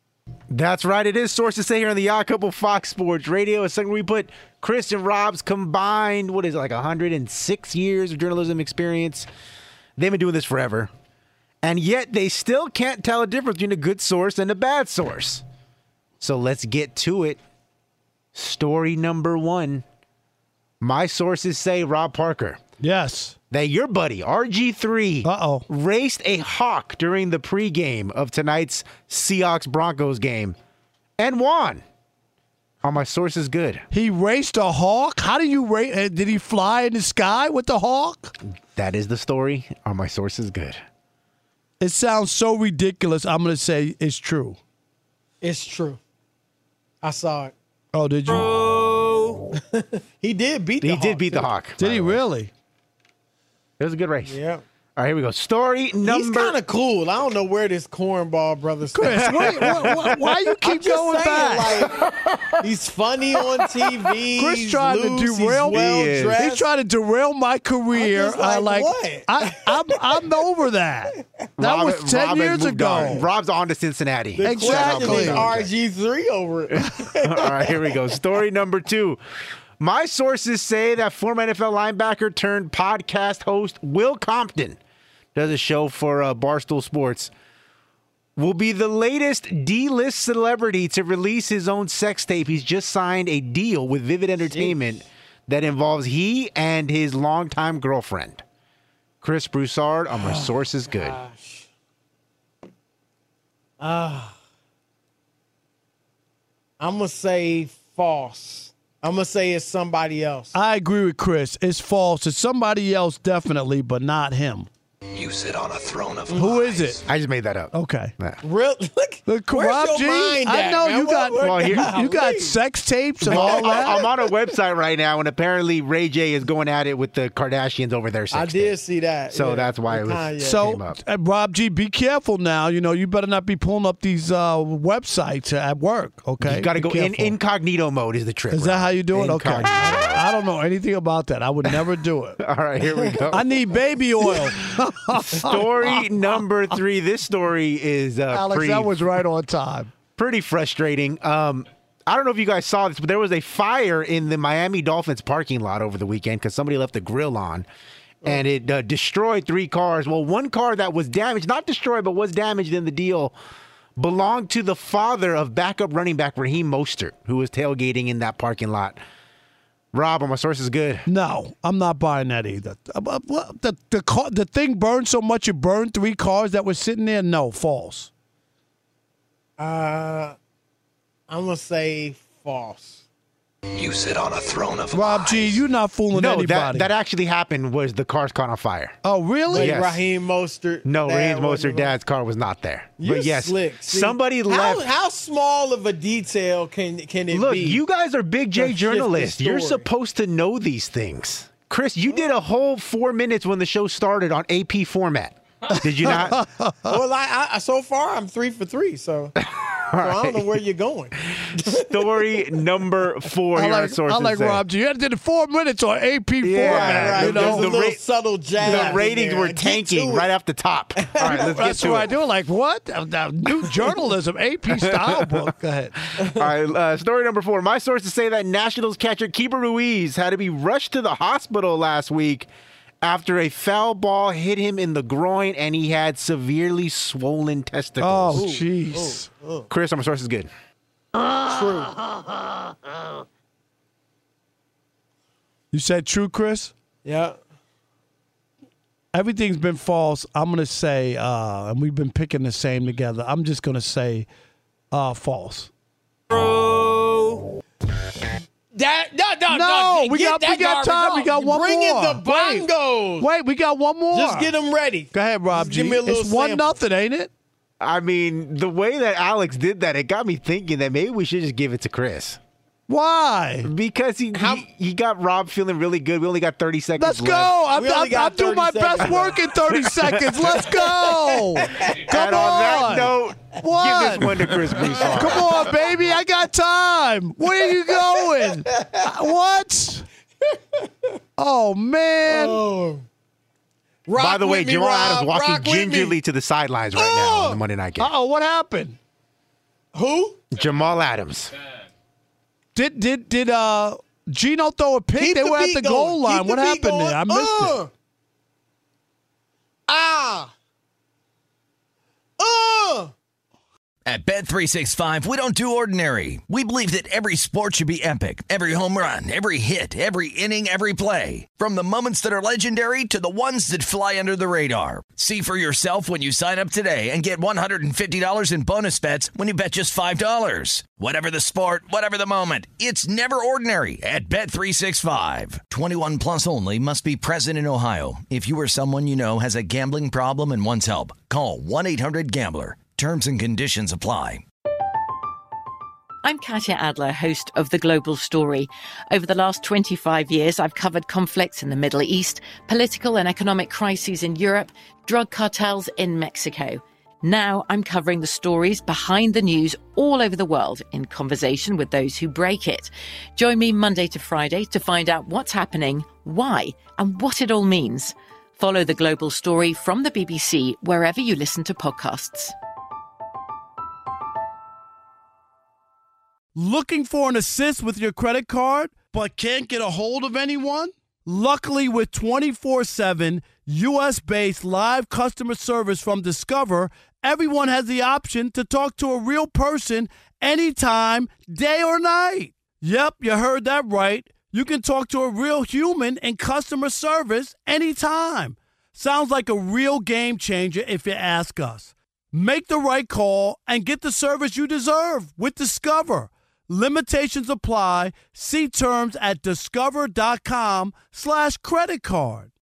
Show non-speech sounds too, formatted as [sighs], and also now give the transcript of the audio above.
That's right. It is sources say here on the Odd Couple Fox Sports Radio. It's something we put Chris and Rob's combined, what is it, like 106 years of journalism experience. They've been doing this forever. And yet they still can't tell a difference between a good source and a bad source. So let's get to it. Story number one. My sources say, Rob Parker. Yes. That your buddy, RG3, Uh-oh. raced a hawk during the pregame of tonight's Seahawks Broncos game and won. Are my sources good? He raced a hawk. How do you race? Uh, did he fly in the sky with the hawk? That is the story. Are my sources good? It sounds so ridiculous. I'm going to say it's true. It's true. I saw it. Oh, did you? [laughs] he did beat the He Hawk, did beat the too. hawk. Did he really? It was a good race. Yeah. All right, here we go. Story number. He's kind of cool. I don't know where this cornball brother Chris, wait, why, why, why you [laughs] I'm keep just going saying, back? Like, he's funny on [laughs] TV. Chris he's trying loose, to derail he's well is. dressed. He's trying to derail my career. I'm just I like, like. what? I, I'm I'm over that. [laughs] That Rob- was ten Rob has years ago. on. Rob's on to Cincinnati. The Exactly. RG3 over it. All right, here we go. Story number two. My sources say that former NFL linebacker turned podcast host Will Compton does a show for uh, Barstool Sports. Will be the latest D-list celebrity to release his own sex tape. He's just signed a deal with Vivid Entertainment that involves he and his longtime girlfriend. Chris Broussard on my [sighs] sources good. Ah. I'm going to say false. I'm to say it's somebody else. I agree with Chris. It's false. It's somebody else, definitely, but not him. You sit on a throne of lies. Who is it? I just made that up. Okay. Yeah. Real, [laughs] look, Look, where's Rob your G, mind I at, know man? you got What- what- Well, here- you got sex tapes and all that. I'm on a website right now, and apparently Ray J is going at it with the Kardashians over there. sex I tape. did see that. So yeah, that's why it with was- Kanye. So, came up. uh, Rob G, be careful now. You know, you better not be pulling up these uh, websites at work. Okay, You got to Be go in incognito mode is the trick. Is that how you do it? Okay. Incognito. I, I don't know anything about that. I would never do it. [laughs] All right, here we go. I need baby oil. [laughs] story number three. This story is uh, Alex, pretty, that was right on time. pretty frustrating. Um, I don't know if you guys saw this, but there was a fire in the Miami Dolphins parking lot over the weekend because somebody left the grill on. And it uh, destroyed three cars. Well, one car that was damaged, not destroyed, but was damaged in the deal, belonged to the father of backup running back Raheem Mostert, who was tailgating in that parking lot. Rob, are my source is good. No, I'm not buying that either. Uh, uh. The the car, the thing burned so much it burned three cars that were sitting there. No, false. Uh, I'm going to say false. You sit on a throne of Rob G, you're not fooling No, anybody. that, that actually happened was the cars caught on fire. oh, really? Yes. Raheem Mostert. No, dad Raheem wasn't Mostert dad's car was not there. You're but yes, slick. See, somebody how, left. How small of a detail can can it Look, be? you guys are big to J shift the journalists. You're story? supposed to know these things. Chris, you did a whole four minutes when the show started on AP format. Did you not? [laughs] well, I, I so far I'm three for three, so, [laughs] so I don't know where you're going. [laughs] Story number four I like, Sources I like Say. Rob G. You had to do four minutes on AP Yeah, format. right, you the- know? There's a the little ra- subtle jab. The ratings were tanking right off the top. [laughs] All right, let's get That's to what it. I do. Like what? New [laughs] journalism, AP style book. Go ahead. All right, uh, story number four. My sources say that Nationals catcher Keibert Ruiz had to be rushed to the hospital last week after a foul ball hit him in the groin and he had severely swollen testicles. Oh, jeez. Chris, I'm my source is good. True. You said true, Chris. Yeah. Everything's been false. I'm gonna say, uh, and we've been picking the same together. I'm just gonna say, uh, false. That, no, no, No, we got we got garbage time. We got one Bring more. in the Wait. bongos. Wait, we got one more. Just get them ready. Go ahead, Rob Just G. give me a little it's one nothing, ain't it? I mean, the way that Alex did that, it got me thinking that maybe we should just give it to Chris. Why? Because he, he he got Rob feeling really good. We only got 30 seconds Let's left. go. I'm, I'm, I'm doing my best work in 30 [laughs] seconds. Let's go. [laughs] Come and on, that note, What? give this one to Chris Broussard. [laughs] Come on, baby. I got time. Where are you going? What? Oh, man. Oh. By the way, with Jamal Adams walking Rock gingerly to the sidelines right now oh. on the Monday night game. Uh-oh, what happened? Who? Jamal Adams. Did did did uh Geno throw a pick? Keep they the were at the goal Keep line. the What beat happened going. there? I missed Uh. it. Ah. Uh. At Bet365, we don't do ordinary. We believe that every sport should be epic. Every home run, every hit, every inning, every play. From the moments that are legendary to the ones that fly under the radar. See for yourself when you sign up today and get $150 in bonus bets when you bet just $5. Whatever the sport, whatever the moment, it's never ordinary at Bet365. 21 plus only must be present in Ohio. If you or someone you know has a gambling problem and wants help, call 1-800-GAMBLER. Terms and conditions apply. I'm Katya Adler, host of The Global Story. Over the last 25 years, I've covered conflicts in the Middle East, political and economic crises in Europe, drug cartels in Mexico. Now I'm covering the stories behind the news all over the world in conversation with those who break it. Join me Monday to Friday to find out what's happening, why, and what it all means. Follow The Global Story from the BBC wherever you listen to podcasts. Looking for an assist with your credit card, but can't get a hold of anyone? Luckily, with 24 7 US based live customer service from Discover, everyone has the option to talk to a real person anytime, day or night. Yep, you heard that right. You can talk to a real human in customer service anytime. Sounds like a real game changer if you ask us. Make the right call and get the service you deserve with Discover. Limitations apply. See terms at discover.com slash credit card.